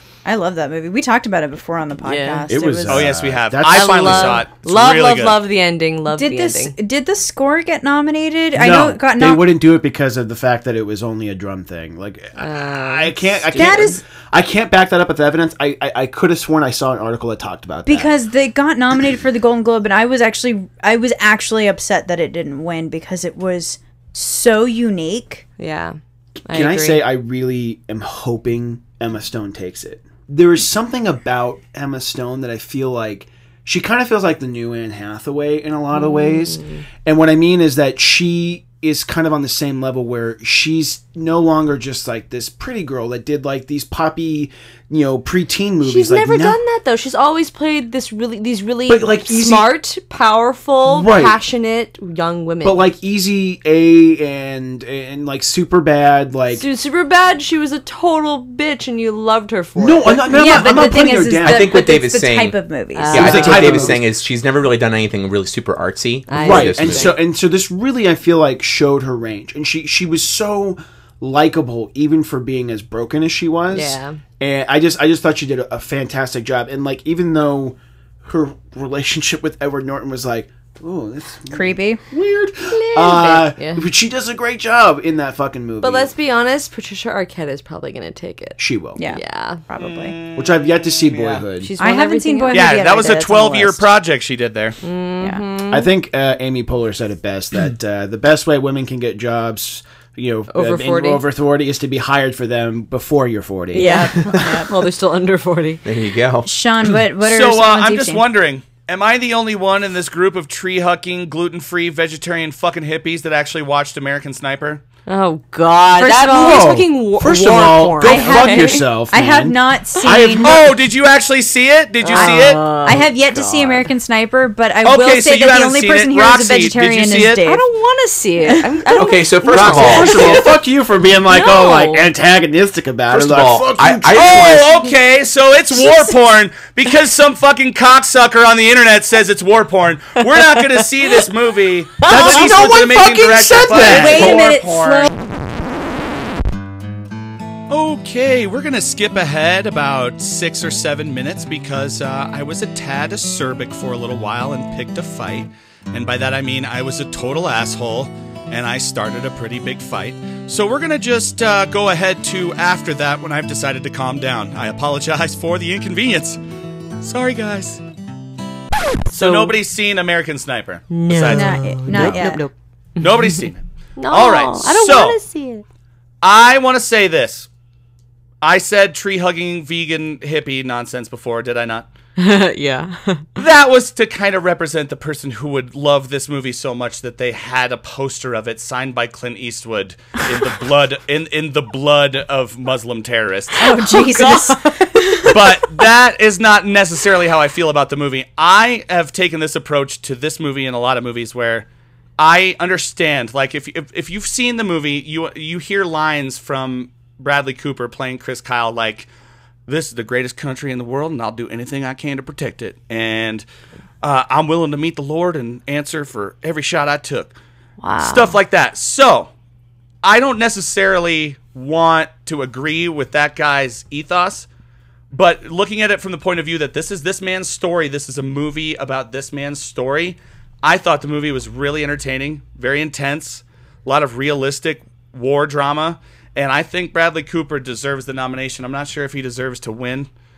I love that movie. We talked about it before on the podcast. Yeah. It was, uh, Oh yes, we have. That's- I finally love, saw it. It's love really love good. love the ending love did the this? ending Did the score get nominated? I know it got they nom- wouldn't do it because of the fact that it was only a drum thing. Like I I can't, I can't, That is- I can't back that up with evidence. I, I, I could have sworn I saw an article that talked about that. because they got nominated for the Golden Globe, and I was actually I was actually upset that it didn't win because it was so unique. yeah Can I agree. say I really am hoping Emma Stone takes it? There is something about Emma Stone that I feel like she kind of feels like the new Anne Hathaway in a lot of ways. Mm. And what I mean is that she is kind of on the same level where she's no longer just like this pretty girl that did like these poppy you know preteen movies. She's like, never no- done that though. She's always played this really these really But, like, easy- smart, powerful, Right. passionate young women. But like Easy A and and like Super Bad, like Dude, super bad. She was a total bitch, and you loved her for no, it. I'm not, I'm yeah, not, I'm but not the thing putting is, her is down. that- I think what but Dave it's is the saying- type of movies. yeah, I She's think a what type Dave of is saying is she's never really done anything really super artsy. I before see. right this and movie. so and so this really i feel like showed her range and she she was so likable even for being as broken as she was Yeah. and i just i just thought she did a, a fantastic job and like even though her relationship with edward norton was like oh that's creepy. weird uh, yeah. but she does a great job in that fucking movie But let's be honest, Patricia Arquette is probably gonna take it. she will Yeah, Yeah, probably. which i've yet to see boyhood she's. I won haven't seen everything else. Boy Yeah, Maybe that I was did. a It's on the 12 year list. project she did there. Yeah. mm. i think uh, amy poehler said it best that uh, the best way women can get jobs you know Over uh, in- 40. over 40 is to be hired for them before you're 40 Yeah. well, they're still under forty. there you go. Sean, what what are So some uh, ones I'm you've just seen? wondering, am I the only one in this group of tree hucking, gluten free, vegetarian fucking hippies that actually watched American Sniper? Oh God, First that of all- movie's Whoa. fucking war, First war of all, porn. go I fuck haven't- yourself. I have man. not seen. I I Uh, have have, not- Oh, did you actually see it? Did you see it? yet to see American Sniper, but I Okay, will so say you that haven't the only seen person it. here who's Roxy, a did you vegetarian see is it? Dave. I don't want to see it. I'm, I don't Okay, so first of Roxy, all, First of all, fuck you for being like No. all like antagonistic about First it. of Like, all, fuck I, you. I Oh, okay. So it's war porn because some fucking cocksucker on the internet says it's war porn. We're not going to see this movie. That's no one fucking said that. Wait a minute, Okay, we're going to skip ahead about six or seven minutes because uh, I was a tad acerbic for a little while and picked a fight. And by that I mean I was a total asshole and I started a pretty big fight. So we're going to just uh, go ahead to after that when I've decided to calm down. I apologize for the inconvenience. Sorry, guys. So nobody's seen American Sniper. No. Not, yet- not Nope, yet. nope, nope. Nobody's seen it. No, All right, I don't so- want to see it. I want to say this. I said tree hugging vegan hippie nonsense before, did I not? yeah. That was to kind of represent the person who would love this movie so much that they had a poster of it signed by Clint Eastwood in the blood in in the blood of Muslim terrorists. Oh Jesus! But that is not necessarily how I feel about the movie. I have taken this approach to this movie and a lot of movies where I understand. Like if if, if you've seen the movie, you you hear lines from Bradley Cooper playing Chris Kyle like this is the greatest country in the world and I'll do anything I can to protect it. And uh, I'm willing to meet the Lord and answer for every shot I took. Wow. Stuff like that. So I don't necessarily want to agree with that guy's ethos, but looking at it from the point of view that this is this man's story, this is a movie about this man's story, I thought the movie was really entertaining, very intense, a lot of realistic war drama, and I think Bradley Cooper deserves the nomination. I'm not sure if he deserves to win